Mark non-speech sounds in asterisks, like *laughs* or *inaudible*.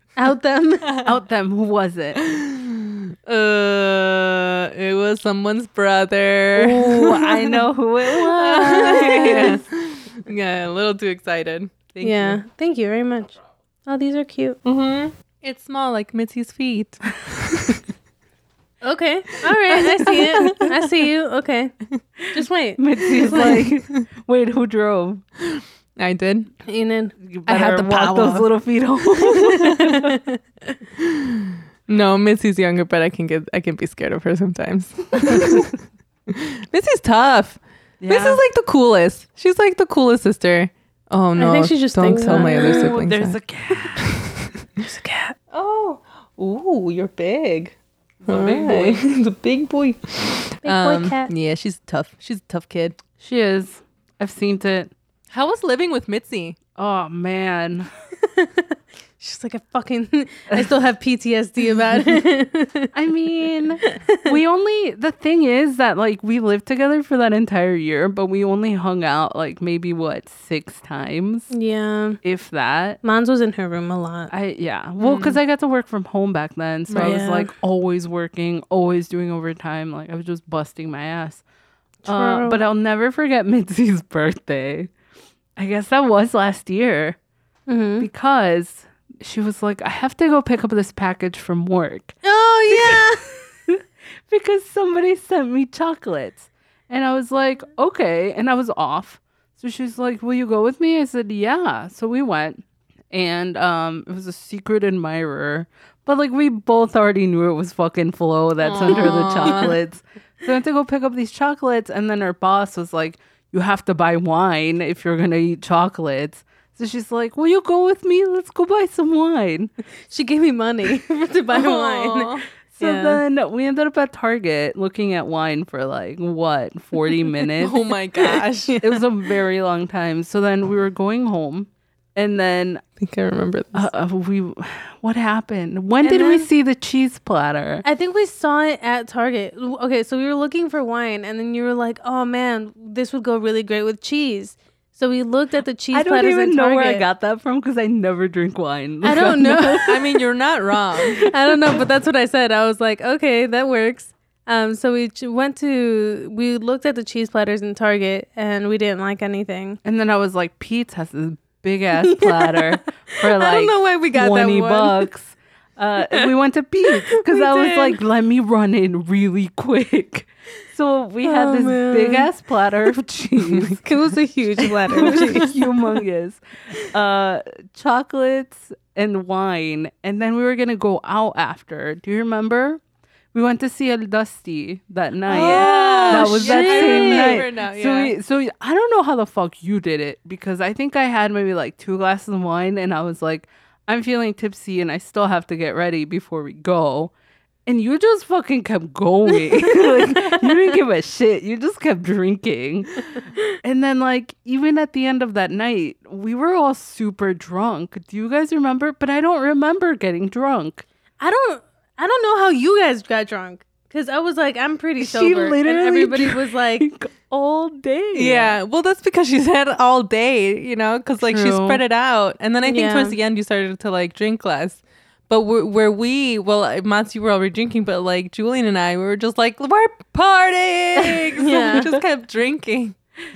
Out them. *laughs* Out them. Who was *laughs* it? Uh, it was someone's brother. Oh, I know who it yeah. *laughs* was. *laughs* yeah, a little too excited. Thank yeah. you. Thank you very much. Oh, these are cute. Mm-hmm. It's small, like Mitzi's feet. *laughs* Okay. All right. I see it. I see you. Okay. Just *laughs* wait. Mitzi's like, wait, who drove? I did. Enid. You I had better the walk power. those little feet *laughs* home. No, Mitzi's younger, but I can get I can be scared of her *laughs* sometimes. Mitzi's tough. Mitzi's Yeah. like the coolest. She's like the coolest sister. Oh no! think she just don't thinks tell that. my other Ooh, siblings. There's that. a cat. *laughs* There's a cat. oh, ooh, you're big. The big boy. *laughs* the big boy. Big boy cat. Um, Yeah, she's tough. She's a tough kid. She is. I've seen it. How was living with Mitzi? Oh man. She's like a fucking. *laughs* I still have PTSD about it. *laughs* I mean, we only the thing is that like we lived together for that entire year, but we only hung out like maybe what six times, yeah. if that. Mons was in her room a lot. I yeah. Well, because I got to work from home back then, so I was Hmm. Yeah. like always working, always doing overtime. Like I was just busting my ass. Uh, True. but I'll never forget *laughs* Mitzi's birthday. I guess that was last year Mhm. because she was like, I have to go pick up this package from work Oh yeah. because somebody sent me chocolates. And I was like, okay. And I was off. So she's like, will you go with me? I said, yeah. So we went. And um, it was a secret admirer. But like, we both already knew it was fucking Flo that's under the chocolates. So I had to go pick up these chocolates. And then her boss was like, you have to buy wine if you're going to eat chocolates. So she's like, will you go with me? Let's go buy some wine. *laughs* She gave me money *laughs* to buy wine. So Yeah. then we ended up at Target looking at wine for like what *laughs* 40 minutes. *laughs* Oh my *laughs* gosh! I It was a very long time. So then we were going home and then think I remember this. uh, uh, we what happened? When did we then- see the cheese platter? I think we saw it at Target. L- Okay, so we were looking for wine, and then you were like, "Oh man, this would go really great with cheese." So we looked at the cheese. I don't platters in even know where I Target. got that from because I never drink *laughs* wine. I don't know. I mean, you're not wrong. *laughs* I don't know, but that's what I said. I was like, okay, that works. Um, so we ch- went to, we looked at the cheese platters in Target, and we didn't like anything. And then I was like, Pete's has this *laughs* big ass platter for like I don't know why we got that 20 one. *laughs* bucks. Uh, and we went to Pete's because We I was did. like, let me run in really quick. *laughs* So we had Oh, this man. big ass platter *laughs* of cheese. *laughs* It was a huge letter. It was humongous. Uh, chocolates and wine. And then we were going to go out after. Do you remember? We went to see El Dusty that night. that was that Oh, shit. same I night. So, we, so I don't know how the fuck you did it because I think I had maybe like two glasses of wine and I was like, I'm feeling tipsy and I still have to get ready before we go. And you just fucking kept going. *laughs* like, you didn't give a shit. You just kept drinking. And then, like, even at the end of that night, we were all super drunk. Do you guys remember? But I don't remember getting drunk. I don't I don't know how you guys got drunk because I was like I'm pretty sober. literally and everybody was *laughs* like Like, all day. Yeah. Well, that's because she's had all day, you know, because like she True. spread it out. And then I think Yeah. towards the end, you started to like drink less. But where, where we, well, Mats, you were already drinking, but like Julian and I, we were just like, we're partying. So *laughs* Yeah. we just kept drinking.